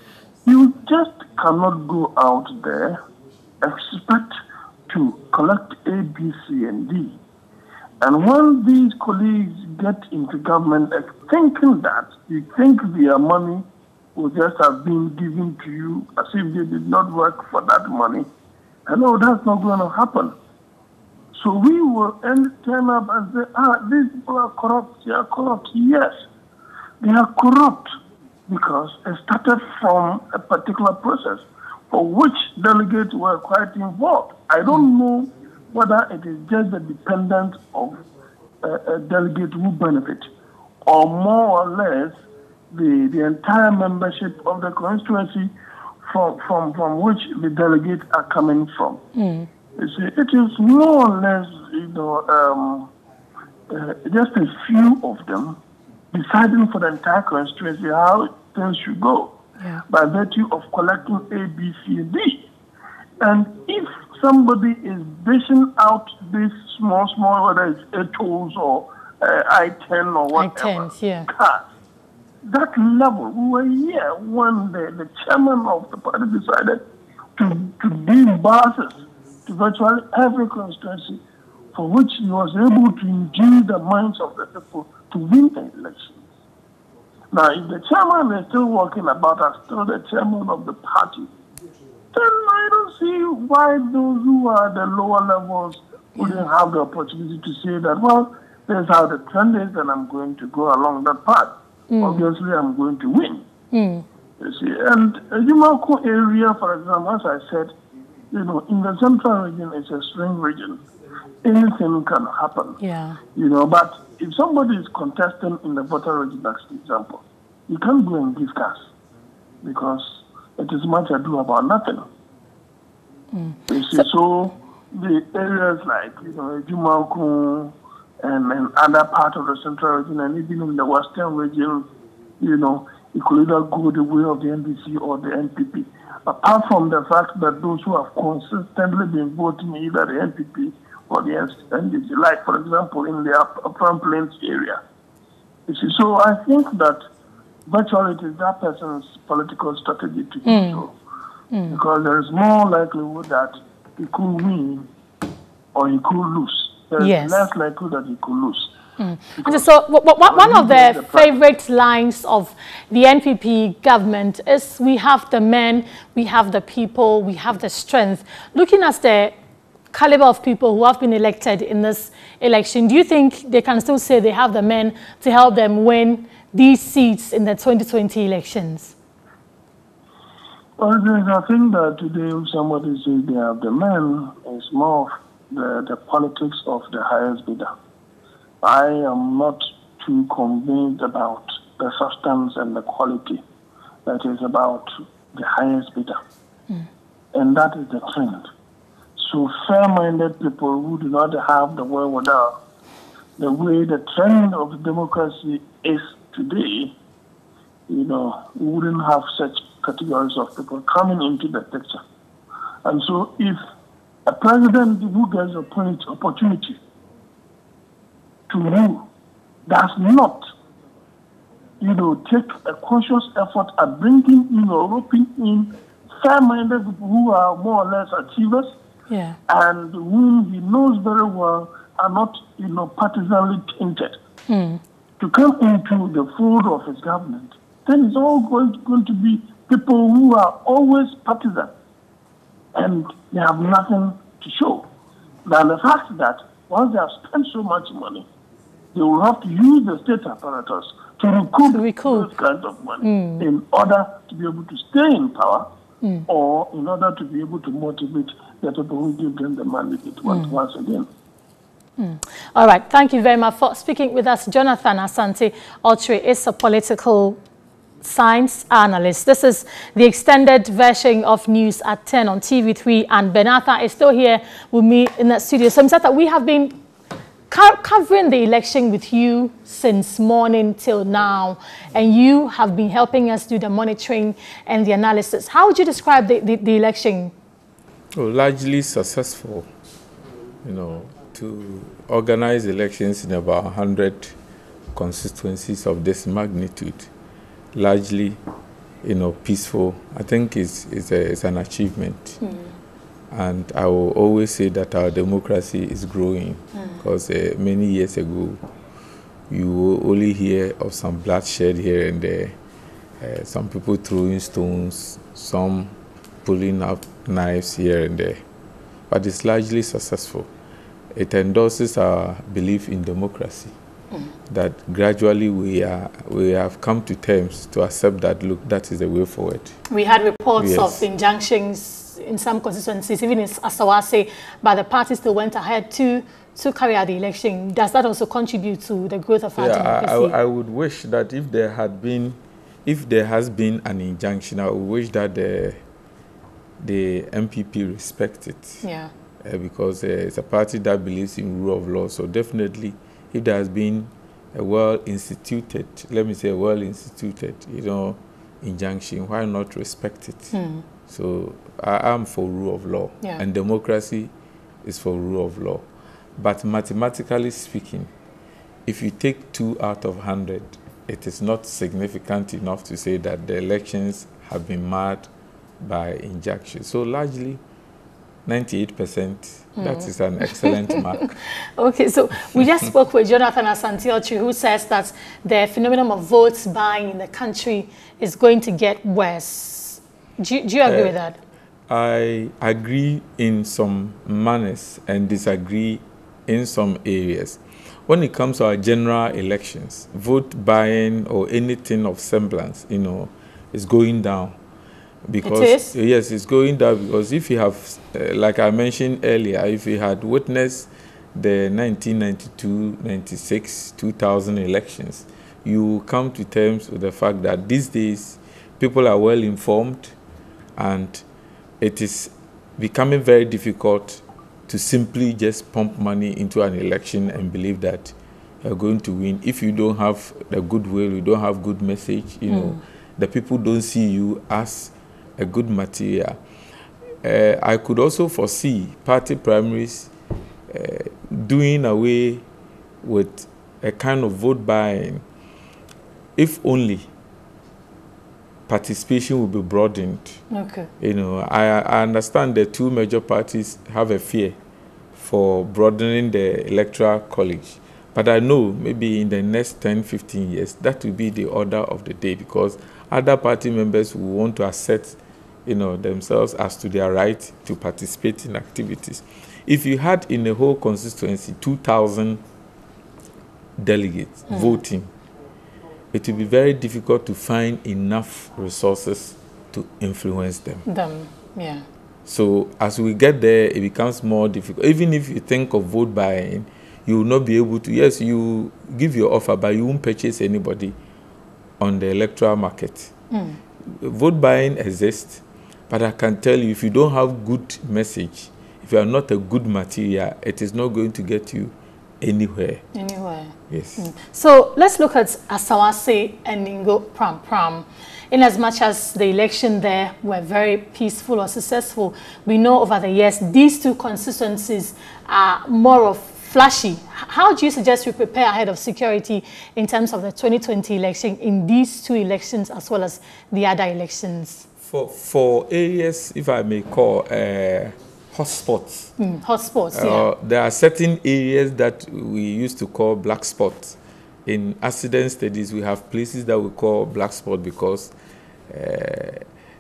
You just cannot go out there, expect to collect A, B, C, and D. And when these colleagues get into government uh, thinking that you think their money will just have been given to you as if they did not work for that money, hello, that's not going to happen. So we will end, turn up and say, ah, these people are corrupt, they are corrupt. Yes, they are corrupt because it started from a particular process for which delegates were quite involved. I don't know whether it is just the dependent of a, a delegate who benefit, or more or less the, the entire membership of the constituency from, from, from which the delegates are coming from. Mm. You see, it is more or less, you know, um, uh, just a few of them deciding for the entire constituency how things should go Yeah. by virtue of collecting A, B, C, and D. And if somebody is dishing out this small, small, whether it's ATOs or uh, I-10 or whatever, I-10s, yeah. cars, that level, we were here when the, the chairman of the party decided to, to give buses to virtually every constituency for which he was able to induce the minds of the people to win the election. Now, if the chairman is still walking about as still the chairman of the party, then I don't see why those who are at the lower levels wouldn't have the opportunity to say that, well, this is how the trend is, and I'm going to go along that path. Mm. Obviously, I'm going to win. Mm. You see, and Yumako area, for example, as I said, you know, in the central region, it's a swing region. Anything can happen. Yeah. You know, but if somebody is contesting in the voter register, for example, you can't go and give cash because it is much ado about nothing. Mm. You see, so, the areas like, you know, Jumaku and, and other part of the central region and even in the western region, you know, it could either go the way of the NDC or the NPP. Apart from the fact that those who have consistently been voting either the NPP or the NDC, like, for example, in the Afram Plains area. You see, so I think that virtually it is that person's political strategy to do Mm. so because there is more likelihood that he could win or he could lose. There is Yes. less likelihood that he could lose. Mm. And so, one of the favorite lines of the NPP government is we have the men, we have the people, we have the strength. Looking at the caliber of people who have been elected in this election, do you think they can still say they have the men to help them win these seats in the 2020 elections? Well, there's- I think that today if somebody says they have the men, it's more of the, the politics of the highest bidder. I am not too convinced about the substance and the quality. That is about the highest bidder. Hmm. And that is the trend. So fair-minded people who do not have the wherewithal, the way the trend of democracy is today, you know, wouldn't have such categories of people coming into the picture. And so if a president who gets opportunity to rule does not, you know, take a conscious effort at bringing in or roping in fair-minded people who are more or less achievers Yeah. and whom he knows very well are not, you know, partisanly tainted Mm. to come into the fold of his government, then it's all going to, going to be people who are always partisan and they have nothing to show. Now, the fact that once they have spent so much money, they will have to use the state apparatus to recoup, those kinds of money Mm. in order to be able to stay in power Mm. or in order to be able to motivate the people who give them the mandate once, Mm. once again. Mm. All right. Thank you very much for speaking with us. Jonathan Asante Otri is a political science analyst. This is the extended version of news at 10 on TV3 and Ben Arthur is still here with me in the studio. So Msata, we have been covering the election with you since morning till now and you have been helping us do the monitoring and the analysis. How would you describe the, the, the election? Oh, largely successful, you know, to organize elections in about 100 constituencies of this magnitude, largely, you know, peaceful. I think it's, it's, a, it's an achievement. Hmm. And I will always say that our democracy is growing Mm. because uh, many years ago, you will only hear of some bloodshed here and there, uh, some people throwing stones, some pulling out knives here and there. But it's largely successful. It endorses our belief in democracy. That gradually we are we have come to terms to accept that look that is the way forward. We had reports Yes. of injunctions in some constituencies, even in Asawase, but the party still went ahead to to carry out the election. Does that also contribute to the growth of our yeah, democracy? I, I, would wish that if there had been, if there has been an injunction, I would wish that the the NPP respect it. Yeah. Uh, because uh, it's a party that believes in rule of law. So definitely, if there has been a well instituted, let me say a well instituted, you know, injunction, why not respect it? Hmm. So I am for rule of law, Yeah. and democracy is for rule of law. But mathematically speaking, if you take two out of hundred, it is not significant enough to say that the elections have been marred by injunction. So largely, 98%, that Hmm. is an excellent mark. Okay, so we just spoke with Jonathan Asantiochi, who says that the phenomenon of votes buying in the country is going to get worse. Do you, do you agree Uh, with that? I agree in some manners and disagree in some areas. When it comes to our general elections, vote buying or anything of semblance, you know, is going down. Because is? yes, it's going down because if you have, uh, like I mentioned earlier, if you had witnessed the 1992, 96, 2000 elections, you come to terms with the fact that these days people are well informed and it is becoming very difficult to simply just pump money into an election and believe that you're going to win. If you don't have the goodwill, you don't have good message, you know, Mm. the people don't see you as a good material. Uh, I could also foresee party primaries uh, doing away with a kind of vote buying if only participation will be broadened. Okay. You know, I, I understand the two major parties have a fear for broadening the electoral college. But I know maybe in the next 10, 15 years, that will be the order of the day because other party members will want to assert you know, themselves as to their right to participate in activities. If you had in the whole constituency 2,000 delegates Mm. voting, it will be very difficult to find enough resources to influence them. Them, yeah. So as we get there, it becomes more difficult. Even if you think of vote buying, you will not be able to. Yes, you give your offer, but you won't purchase anybody on the electoral market. Mm. Vote buying exists, but I can tell you, if you don't have good message, if you are not a good material, it is not going to get you anywhere. Anywhere. Yes. Mm. So let's look at Asawase and Ningo Pram Pram. In as much as the election there were very peaceful or successful, we know over the years these two constituencies are more of flashy. How do you suggest we prepare ahead of security in terms of the 2020 election in these two elections as well as the other elections? For, for areas, if I may call, uh, hotspots, Mm, hotspots, yeah. Uh, there are certain areas that we used to call black spots. In accident studies, we have places that we call black spot because uh,